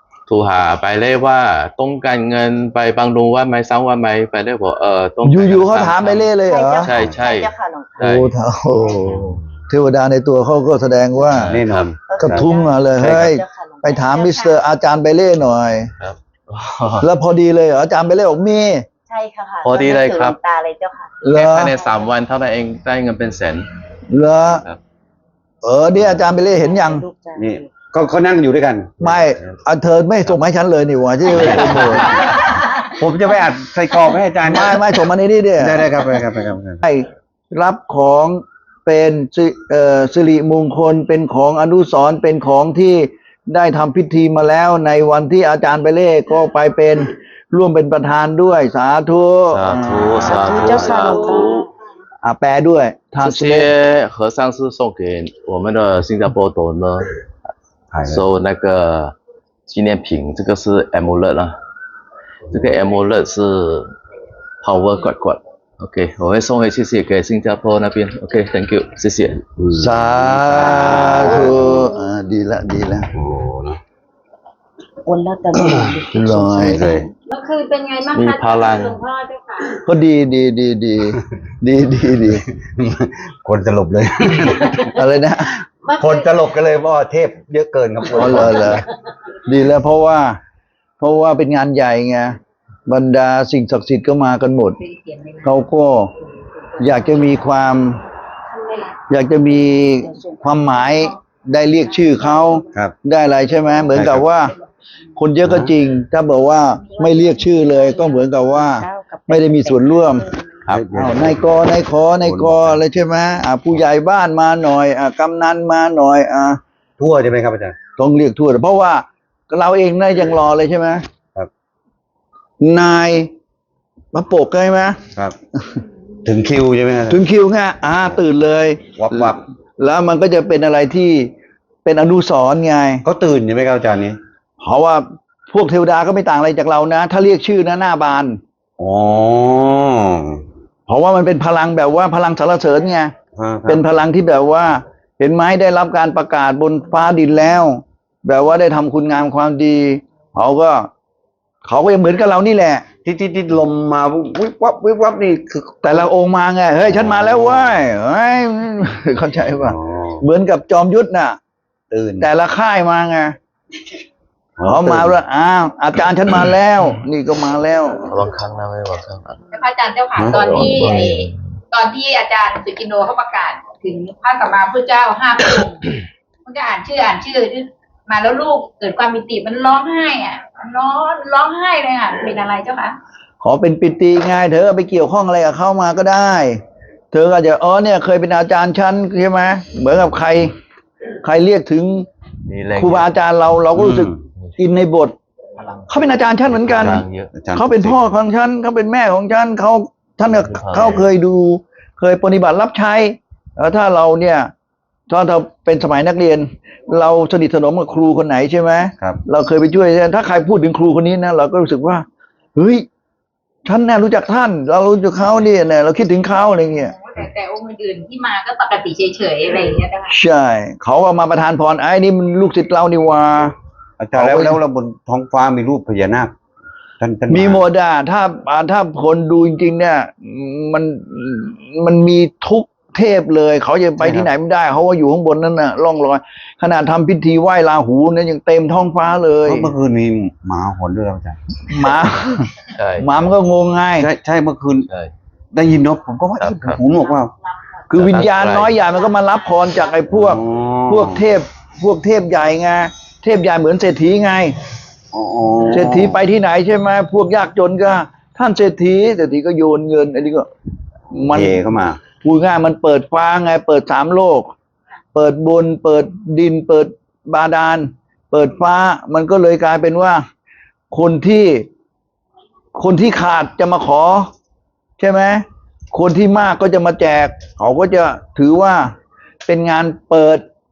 ทูหาไปเลยว่าต้องการเงินไปบางลุงว่าไหมซ้ำว่าไหมไปเลยบอกเออต้องอยู่ๆเขาถามไปเรื่อยเลยเหรอใช่ใช่เจ้าค่ะหลวงพ่อใช่โอ้เท่าเทวดาในตัวเขาก็แสดงว่าแน่นอนกระทุ้งมาเลยใช่ครับเฮ้ยเจ้าค่ะหลวงพ่อไปถามมิสเตอร์อาจารย์ไปเล่หน่อยครับแล้วพอดีเลยเหรออาจารย์ไปเล่บอกมี ใช่ค่ะค่ะพอดีเลยครับ หวงตาเลยเจ้าค่ะ เหรแค่อภายในสามวันเท่านั้นเองได้เงินเป็นแสน เหรอครับ เออเนี่ยอาจารย์ไปเล่เห็นยังลูกจ้านี่ก็เขานั่งอยู่ด้วยกันไม่อะเธอไม่ส่งมาให้ฉันเลยนี่หว่าที่โปรโมทผมจะไปอัดใส่กรอบให้อาจารย์ไม่ไม่ส่งมาในนี้ดิได้ได้ครับได้ครับได้ครับให้รับของเป็นสิเอ่อสิริมงคลเป็นของอนุสรณ์เป็นของที่ได้ทำพิธีมาแล้วในวันที่อาจารย์ไปเล่ก็ไปเป็น ร่วมเป็นประธานด้วยสาธุสาธุสาธุสาธุอ่าแปลด้วย这些和尚是送给我们的新加坡斗呢，收那个纪念品，这个是 amulet 啊，这个 amulet 是 power god god。OK，我会送回去，谢给新加坡那边。OK，Thank、okay, you，谢谢。สาธุอ่าดีละดีละโอ้นะวันละแต่ละร้อยเลย เมื่อคืนเป็นไงบ้างมีคะพลัง หลวงพ่อเจ้าค่ะก็ดีดีดีดีดีดีดี คนสลบเลย อะไรนะเมื่อคนคืนสลบกันเลยเพราะว่าเทพเยอะเกินครับอ๋อเหรอเหรอดีแล้วเพราะว่า เพราะว่าเป็นงานใหญ่ไงบรรดาสิ่งศักดิ์สิทธิ์ก็มากันหมดเขาก็อยากจะมีความอยากจะมีความหมายได้เรียกชื่อเขาครับ ได้อะไรใช่ไหมเหมือนกับใช่ ครับว่าคนเยอะก็จริง ถ้าบอกว่าไม่เรียกชื่อเลยก็เหมือนกับว่า ไม่ได้มีส่วนร่วมครับอ้าวนายกนายขอนายกอะไรใช่ไหมอ่าผู้ใหญ่บ้านมาหน่อยอ่ากำนันมาหน่อยอ่าทั่วใช่ไหมครับอาจารย์ ต้องเรียกทั่วเพราะว่าเราเองน่ายังรอเลยใช่ไหมครับ นายมาปกใช่ไหมครับ ถึงคิวใช่ไหมครับถึงคิวไงอ่า ตื่นเลย วับวับแล้วมันก็จะเป็นอะไรที่เป็นอนุสรณ์ไงเขาตื่นใช่ไหมครับอาจารย์นี้ เพราะว่าพวกเทวดาก็ไม่ต่างอะไรจากเรานะ ถ้าเรียกชื่อนะหน้าบาน อ๋อ เพราะว่ามันเป็นพลังแบบว่าพลังสารเสริญไงเป็นพลังที่แบบว่า เห็นไหมได้รับการประกาศบนฟ้าดินแล้ว แบบว่าได้ทำคุณงามความดีเขาก็ เขาก็ยังเหมือนกับเรานี่แหละ ที่ที่ที่ลมมาวิบวับวิบวับนี่คือแต่ละองค์มาไงเฮ้ยฉันมาแล้วเว้ยเฮ้ยเข้าใจป่ะ อ๋อเหมือนกับจอมยุทธน่ะ ตื่นแต่ละค่ายมาไง เขามาแล้วอ้าวอาจารย์ฉันมาแล้ว นี่ก็มาแล้วบางครั้งนะไม่ได้บางครั้งนะพระอาจารย์เจ้าค่ะตอนที่ไอ้ตอนที่อาจารย์สุกินโนเขาประกาศ ถึงพระสัมมาพุทธเจ้าห้าพระองค์มันก็อ่านชื่ออ่านชื่อมาแล้วลูกเกิดความมิติมันร้องไห้อะมันร้องร้องไห้เลยอะเป็นอะไรเจ้าคะขอเป็นปิติไงเธอไปเกี่ยวข้องอะไรกับเข้ามาก็ได้ เธอก็อาจจะอ๋อเนี่ยเคยเป็นอาจารย์ฉันใช่ไหมเหมือนกับใคร ใครเรียกถึงมีแรงครูบาอาจารย์เราเราก็รู้สึก อืมอินในบท เขาเป็นอาจารย์ฉันเหมือนกันพลังเยอะอาจารย์เขาเป็นพ่อของฉันเขาเป็นแม่ของฉันเขาท่านน่ะเป็นพ่อเขาเคยดู เคยปฏิบัติรับใช้แล้วถ้าเราเนี่ยถ้าเราเป็นสมัยนักเรียน เราสนิทสนมกับครูคนไหนใช่ไหมครับเราเคยไปช่วยถ้าใครพูดถึงครูคนนี้นะเราก็รู้สึกว่าเฮ้ยฉันน่ะรู้จักท่าน เรารู้จักเขาเนี่ยเนี่ยเราคิดถึงเขาอะไรเงี้ยแต่แต่องค์อื่นๆที่มาก็ปกติเฉยๆอะไรอย่างเงี้ยเจ้าค่ะใช่ เขาก็มาประทานพรไอ้นี่มันลูกศิษย์เรานี่หว่า อาจารย์แล้วเอาไว้แล้วเราบนท้องฟ้ามีรูปพญานาคท่านท่านมีโมดาถ้าอ่าถ้าคนดูจริงๆเนี่ย มันมันมีทุกเทพเลย เขาจะไปที่ไหนไม่ได้เขาว่าอยู่ข้างบนนั่นน่ะร่องรอย ขนาดทำพิธีไหว้ราหูเนี่ยยังเต็มท้องฟ้าเลยเพราะเมื่อคืนมีหมาหอนด้วยครับอาจารย์หมาใช่หมามันก็งงไงใช่ใช่เมื่อคืนใช่ได้ยินเนาะผมก็ว่าครับเอ๊ะหูหนวกว่า คือวิญญาณน้อยใหญ่มันก็มารับพรจากไอ้พวกอ๋อพวกเทพพวกเทพใหญ่ไง เทพใหญ่เหมือนเศรษฐีไงอ๋อเศรษฐีไปที่ไหนใช่ไหมพวกยากจนก็ ท่านเศรษฐีเศรษฐีก็โยนเงินอันนี้ก็ มันเทเข้ามาพูดง่ายมันเปิดฟ้าไง เปิดสามโลก เปิดบนเปิดดิน เปิดบาดาล เปิดฟ้า มันก็เลยกลายเป็นว่า คนที่ คนที่ขาดจะมาขอ ใช่ไหมคนที่มากก็จะมาแจก เขาก็จะถือว่าเป็นงานเปิด